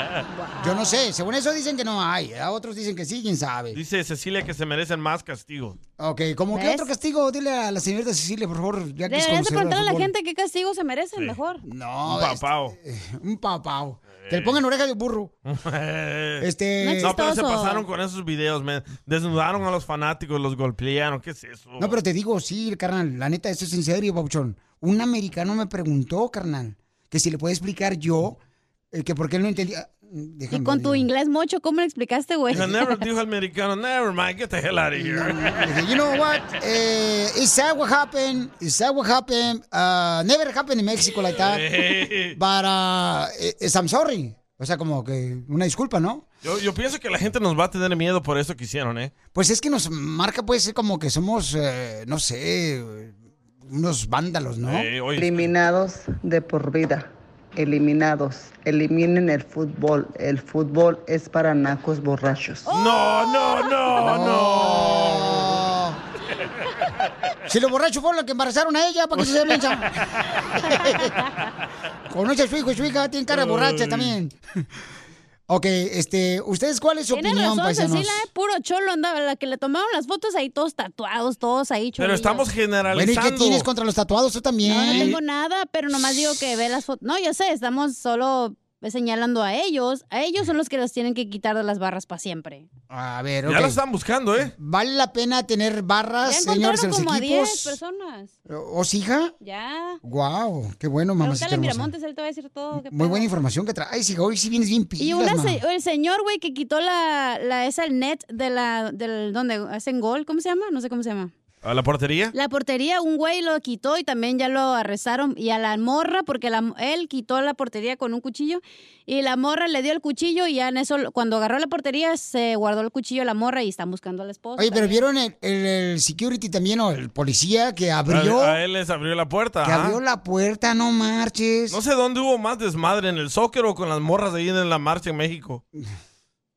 Yo no sé. Según eso dicen que no hay. A otros dicen que sí, quién sabe. Dice Cecilia que se merecen más castigo. Ok, como que ¿Ves? otro castigo, dile a la señorita Cecilia, por favor. Ya que es Deberías de conocedora de preguntar a la fútbol. gente qué castigo se merecen mejor. No, Un este, papao. Eh. un papao. Que le pongan oreja de burro. Este- No es No, pero se chistoso. pasaron con esos videos, man. Desnudaron a los fanáticos, los golpearon. ¿Qué es eso? No, pero te digo, sí, carnal, la neta, esto es en serio, Pauchón. Un americano me preguntó, carnal, que si le puedo explicar yo, eh, que por qué él no entendía. Y con tu inglés mocho, ¿cómo le explicaste, güey? Dijo, "Never", dijo el americano, never mind, get the hell out of here. Mm, Dije, you know what? Eh, is that what happened? Is that what happened? Uh, never happened in Mexico like that. But uh, is- I'm sorry. O sea, como que una disculpa, ¿no? Yo, yo pienso que la gente nos va a tener miedo por eso que hicieron, ¿eh? Pues es que nos marca, pues, como que somos, eh, no sé, unos vándalos, ¿no? Eh, Eliminados de por vida. Eliminados. Eliminen el fútbol. El fútbol es para nacos borrachos. No, no, no, no. Si los borrachos fueron los que embarazaron a ella, ¿para qué se se mensa? Conoce a su hijo y su hija tiene cara de borracha Ay. también. Ok, este, ¿ustedes cuál es su Tienes opinión, razón, paisanos? Cecilia, eh, puro cholo andaba, la que le tomaron las fotos ahí todos tatuados, todos ahí Pero cholillos. estamos Bueno, ¿y generalizando. qué tienes contra los tatuados tú también? No, no tengo nada, pero nomás digo que ve las fotos. No, yo sé, estamos solo señalando a ellos. A ellos son los que los tienen que quitar de las barras para siempre. A ver, Ya ok. lo están buscando, ¿eh? ¿Vale la pena tener Ya barras, Ah, señores, encontraron en los como a pues. 10 equipos? personas. ¿Os hija? Ya. Guau, qué bueno, mamá. Pregúntale a Miramontes, él te va a decir todo. qué Muy pedo. buena información que traes, hija. Hoy sí vienes bien pilas, Y una mamá. se- el señor, güey, que quitó la, la esa el net de la del donde hacen gol, ¿cómo se llama? No sé cómo se llama. ¿A la portería? La portería, un güey lo quitó y también ya lo arrestaron. Y a la morra, porque la- él quitó la portería con un cuchillo. Y la morra le dio el cuchillo y ya en eso, cuando agarró la portería, se guardó el cuchillo a la morra y están buscando al esposo. Oye, pero ¿vieron el, el- el security también o el policía que abrió? A, a él les abrió la puerta. Que ajá. abrió la puerta, no marches. No sé dónde hubo más desmadre, en el soccer o con las morras ahí en la marcha en México.